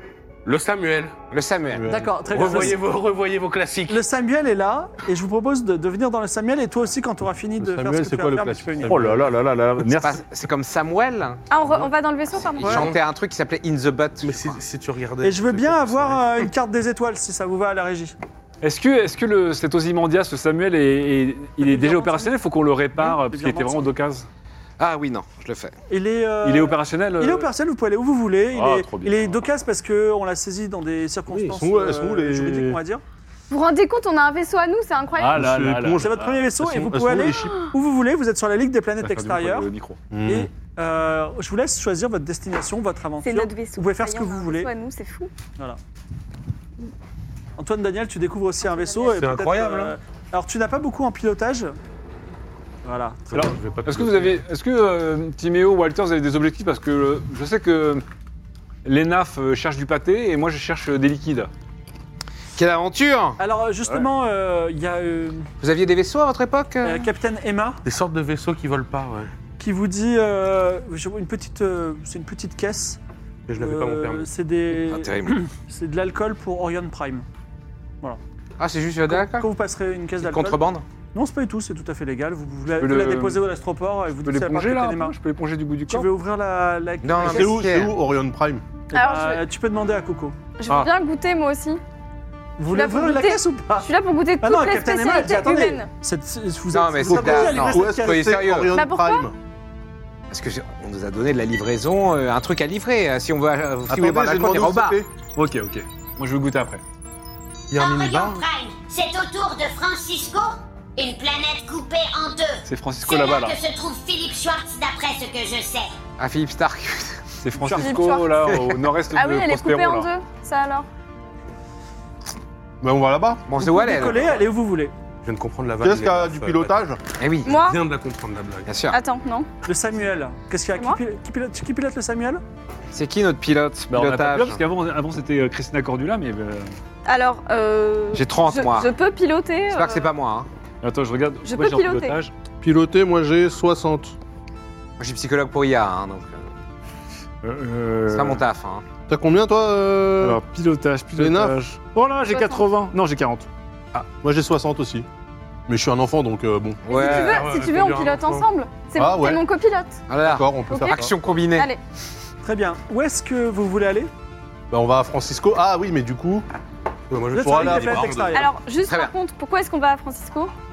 Le Samuel. Le Samuel. D'accord, très bien. Revoyez Le, vos, revoyez vos classiques. le Samuel est là, et je vous propose de, de venir dans le Samuel, et toi aussi, quand tu auras fini Le de faire Samuel, ce que c'est tu quoi vas le faire, classique tu peux venir. Oh là là là là là, C'est merci. pas- C'est comme Samuel. Ah, on, re- on va dans le vaisseau, pardon Il chantait un truc qui s'appelait In the Butt. Mais si, si tu regardais. Et je veux bien avoir euh, une carte des étoiles, si ça vous va à la régie. Est-ce que, est-ce que le, cet Ozymandias, le Samuel, est, est- il est déjà virement, opérationnel Faut qu'on le répare, Oui, euh, parce qu'il était virement, vraiment d'occasion. Ah oui, non, je le fais. Il est, euh, Il est opérationnel Il est euh, au personnel, vous pouvez aller où vous voulez. Il Ah, est, trop bien. il est d'occasion parce qu'on l'a saisi dans des circonstances euh, sont où, elles sont où, les- juridiques, on va dire. Vous vous rendez compte, on a un vaisseau à nous, c'est Ah incroyable. là Monsieur là là. Éponge. C'est votre premier vaisseau Elles et sont- vous elles pouvez sont où, aller les chips où vous voulez. Vous êtes sur la Ligue des Ça planètes fait du bruit extérieures. pour le micro. Hmm. Et euh, je vous laisse choisir votre destination, votre C'est aventure. notre vaisseau. Vous pouvez faire ce Ça y que est, on a vous un voulez. vaisseau à nous, c'est fou. Antoine Daniel, tu découvres aussi un vaisseau. et C'est peut-être, incroyable, hein. euh, alors, tu n'as pas beaucoup en pilotage. Voilà. Alors, est-ce que vous avez, est-ce que euh, Timéo, Walter, vous avez des objectifs Parce que euh, je sais que l'ENAF euh, cherche du pâté et moi je cherche euh, des liquides. Quelle aventure Alors, euh, justement, euh, il y a euh, Vous aviez des vaisseaux à votre époque euh, Capitaine Emma Des sortes de vaisseaux qui volent pas, ouais. qui vous dit euh, je vois une petite, euh, c'est une petite caisse. Mais je n'avais pas mon Euh, permis. C'est des, Ah, terrible. c'est de l'alcool pour Orion Prime. Ah, c'est juste d'accord. Quand vous passerez une caisse d'alcool. Contrebande Non, c'est pas du tout, c'est tout à fait légal. Vous, vous la, peux vous la le- déposez au Astroport et vous Je peux dites c'est la part l'éponger là un Capitaine peu Emma. Je peux l'éponger du bout du Tu corps veux ouvrir Euh, la, la Non, la mais C'est où, Pierre. c'est où Orion Prime Eh ben, Alors, je- Tu peux demander à Coco. Je veux Ah. bien goûter, moi aussi. Vous voulez là pour ouvrir la goûter. caisse ou pas Je suis là pour goûter Ah toutes non, les Captain Emma, elle dit spécialités attendez. humaines. cette- c'est- vous Non, êtes- mais vous c'est êtes obligé de la- à livrer non. cette Où est-ce caisse. que c'est c'est sérieux. Orion Bah, pourquoi Prime Parce que c'est- on nous a donné de la livraison, euh, un truc à livrer. euh, Si on veut, euh, si on veut boire Attendez, j'ai d'alcool, on demandé est où au bar. c'était. Ok, ok. Moi je veux goûter après. Il y Ah, a un minibar Orion Prime, c'est au tour de Francisco, une planète coupée en deux. C'est Francisco C'est là, là-bas là. que se trouve Philippe Schwartz, d'après ce que je sais. Ah, Philippe Stark. C'est Charles. Francisco là au nord-est Ah oui, de elle est Prospero coupée en là. deux, ça alors. Bah, on va là-bas. Bon, Vous c'est pouvez où elle décoller, allez où vous voulez. Je viens de comprendre la vanne. Qu'est-ce qu'il y a mais- du pilotage Eh oui, Moi Je viens de la comprendre, la blague. bien sûr. Attends, non. Le Samuel. Qu'est-ce qu'il y a C'est qui, moi pil- qui pilote, qui pilote le Samuel C'est qui notre pilote Bah, on a pas Pilotage. pu, parce qu'avant avant, c'était euh, Christina Cordula, mais euh, Alors, euh. J'ai 30 je, moi. je peux piloter. J'espère que euh, c'est pas moi. Hein. attends, je regarde. Je Moi, peux j'ai un piloter. pilotage. Piloté, moi j'ai 60. Moi, je suis psychologue pour IA, hein, donc euh, Euh, c'est pas mon taf. Hein. T'as combien toi euh Alors pilotage, pilotage. Oh là, j'ai 60. 80. Non, j'ai 40. Ah. Moi j'ai 60 aussi. Mais je suis un enfant donc euh, bon. Si tu veux, Ah ouais, si tu veux faut on bien pilote ensemble. ensemble. C'est Ah mon- c'est ouais. mon copilote. Oh là là. D'accord, on peut Ok. faire ça. Action combinée. Allez, Très bien. Où est-ce que vous voulez aller Ah. Bah, on va à Francisco. Ah oui, mais du coup, Ouais, moi, Vous êtes Pour sur pourrais la aller ligne des aller planètes voir extérieures. alors juste Très par contre, pourquoi est-ce qu'on va à Francisco